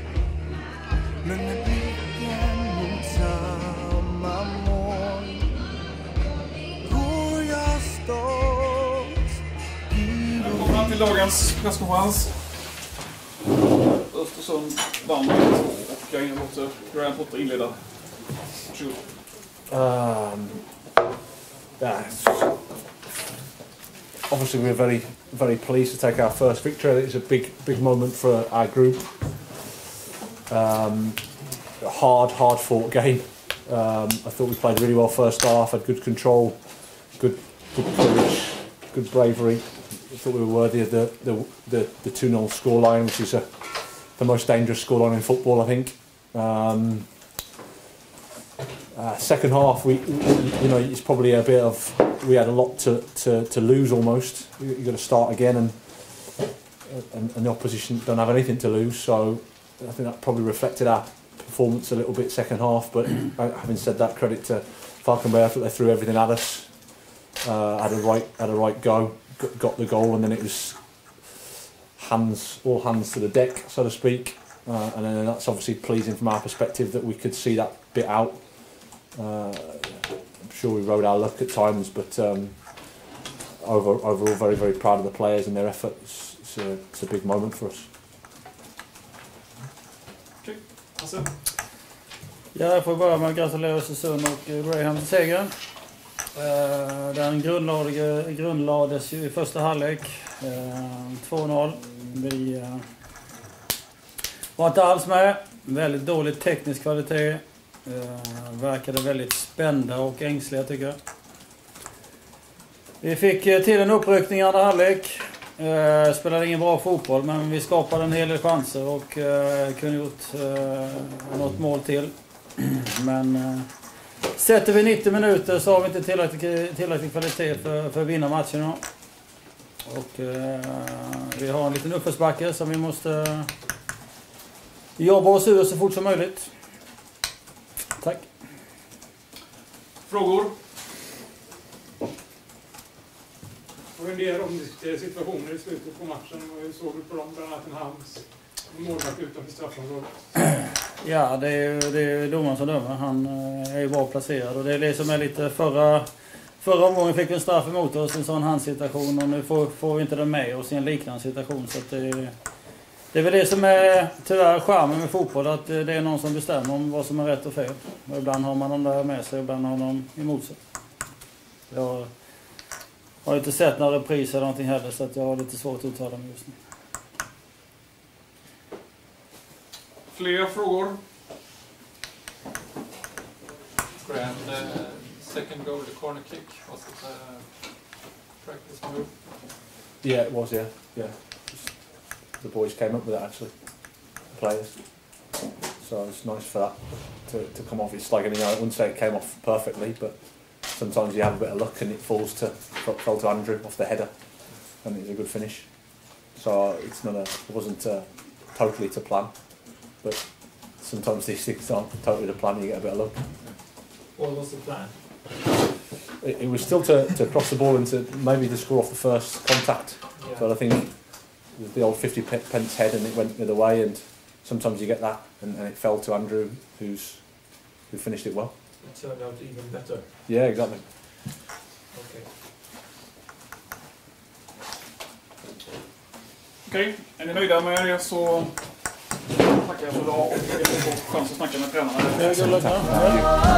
Men med blicken mot samma mål Går jag stolt Välkomna till dagens presskonferens. Östersund vann med 2 och jag låter Graham Potter inleda. Varsågod. Um. Obviously, we're very, very pleased to take our first victory. It's a big, big moment for our group. Um, hard, hard fought game. Um, I thought we played really well first half, had good control, good, good courage, good bravery. I thought we were worthy of the, the, the, the 2 0 scoreline, which is a, the most dangerous scoreline in football, I think. Um, uh, second half, we, you know, it's probably a bit of we had a lot to, to, to lose almost. You, have got to start again, and, and and the opposition don't have anything to lose. So I think that probably reflected our performance a little bit second half. But having said that, credit to Falkenberg. I thought they threw everything at us. Uh, had a right had a right go, got, got the goal, and then it was hands all hands to the deck, so to speak. Uh, and then that's obviously pleasing from our perspective that we could see that bit out. Uh, I'm sure we rode our luck at times, but um, over, overall very very proud of the players and their efforts. It's a, it's a big moment for us. Okej, Hasse. Ja, jag får börja med att gratulera Östersund och eh, Graham till segern. Eh, Den grundlade, grundlades ju i första halvlek. Eh, 2-0. Vi eh, var inte alls med. Väldigt dålig teknisk kvalitet. Eh, Verkade väldigt spända och ängsliga tycker jag. Vi fick eh, till en uppryckning i andra halvlek. Eh, spelade ingen bra fotboll men vi skapade en hel del chanser och eh, kunde gjort eh, något mål till. Men eh, sätter vi 90 minuter så har vi inte tillräcklig, tillräcklig kvalitet för, för att vinna matchen. då. Och eh, vi har en liten uppförsbacke som vi måste eh, jobba oss ur så fort som möjligt. Tack. Frågor? Och en del omdiskuterade situationer i slutet på matchen. Och hur såg du på dem? Bland annat en hands målvakt utanför straffområdet. Ja, det är ju det är domaren som dömer. Han eh, är ju bra placerad. Och det är det som är lite förra... Förra omgången fick vi en straff emot oss i en sån handsituation och nu får, får vi inte den med oss i en liknande situation. Så att det, det är väl det som är tyvärr charmen med fotboll, att det är någon som bestämmer om vad som är rätt och fel. Och ibland har man dem där med sig, ibland har de emot sig. Jag har inte sett några repriser eller någonting heller så att jag har lite svårt att uttala mig just nu. Fler frågor? Graham, the second goal, the corner kick, was it a practice move? Yeah, it was. Yeah, yeah. The boys came up with it actually, the players. So it's nice for that to, to come off. It's like you know, I wouldn't say it came off perfectly, but sometimes you have a bit of luck and it falls to fell to Andrew off the header, and it's a good finish. So it's not a, it wasn't uh, totally to plan, but sometimes these things aren't totally to plan. and You get a bit of luck. What was the plan? It, it was still to, to cross the ball and to maybe to score off the first contact. But I think the old 50 pence head and it went the other way and sometimes you get that and, and it fell to Andrew who's who finished it well. It turned out even better. Yeah, exactly. Okay. Okej, är ni nöjda med er? det så tackar jag för idag och jag får chans att snacka med tränarna. Tillsammans